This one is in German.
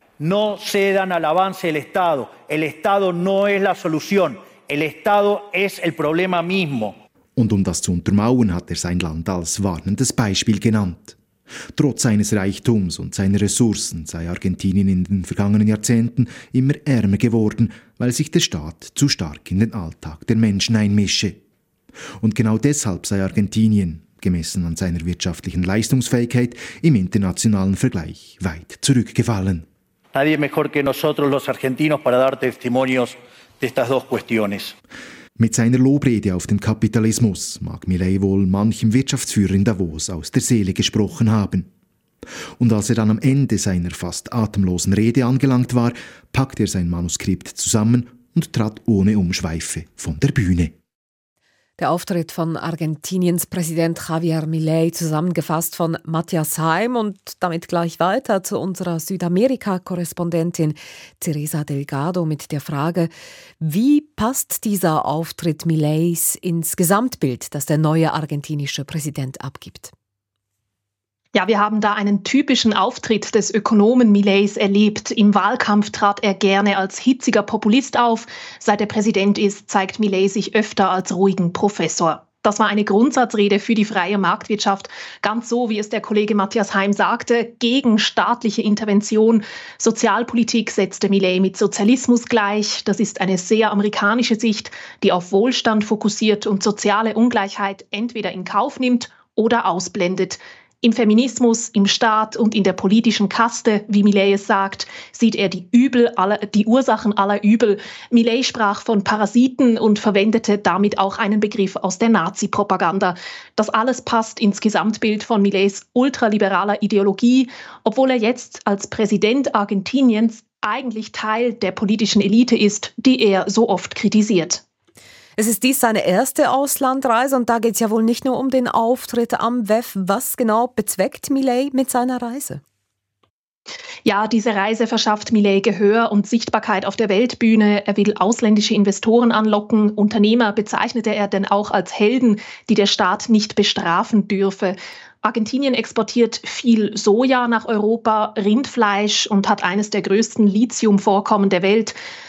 No cedan al avance del Estado. El Estado no es la solución. El Estado es el problema mismo. Und um das zu untermauern, hat er sein Land als warnendes Beispiel genannt. Trotz seines Reichtums und seiner Ressourcen sei Argentinien in den vergangenen Jahrzehnten immer ärmer geworden, weil sich der Staat zu stark in den Alltag der Menschen einmische. Und genau deshalb sei Argentinien, gemessen an seiner wirtschaftlichen Leistungsfähigkeit, im internationalen Vergleich weit zurückgefallen. Nadie mejor que nosotros los argentinos para dar testimonios de estas dos cuestiones. Mit seiner Lobrede auf den Kapitalismus mag Millet wohl manchem Wirtschaftsführer in Davos aus der Seele gesprochen haben. Und als er dann am Ende seiner fast atemlosen Rede angelangt war, packte er sein Manuskript zusammen und trat ohne Umschweife von der Bühne. Der Auftritt von Argentiniens Präsident Javier Milei zusammengefasst von Matthias Heim und damit gleich weiter zu unserer Südamerika-Korrespondentin Teresa Delgado mit der Frage, wie passt dieser Auftritt Mileis ins Gesamtbild, das der neue argentinische Präsident abgibt? Ja, wir haben da einen typischen Auftritt des Ökonomen Millets erlebt. Im Wahlkampf trat er gerne als hitziger Populist auf. Seit er Präsident ist, zeigt Millet sich öfter als ruhigen Professor. Das war eine Grundsatzrede für die freie Marktwirtschaft, ganz so, wie es der Kollege Matthias Heim sagte, gegen staatliche Intervention. Sozialpolitik setzte Millet mit Sozialismus gleich. Das ist eine sehr amerikanische Sicht, die auf Wohlstand fokussiert und soziale Ungleichheit entweder in Kauf nimmt oder ausblendet. Im Feminismus, im Staat und in der politischen Kaste, wie Millet es sagt, sieht er die Übel aller, die Ursachen aller Übel. Millet sprach von Parasiten und verwendete damit auch einen Begriff aus der Nazi-Propaganda. Das alles passt ins Gesamtbild von Millets ultraliberaler Ideologie, obwohl er jetzt als Präsident Argentiniens eigentlich Teil der politischen Elite ist, die er so oft kritisiert. Es ist dies seine erste Auslandreise und da geht es ja wohl nicht nur um den Auftritt am WEF. Was genau bezweckt Millet mit seiner Reise? Ja, diese Reise verschafft Millet Gehör und Sichtbarkeit auf der Weltbühne. Er will ausländische Investoren anlocken. Unternehmer bezeichnete er denn auch als Helden, die der Staat nicht bestrafen dürfe. Argentinien exportiert viel Soja nach Europa, Rindfleisch und hat eines der größten Lithiumvorkommen der Welt.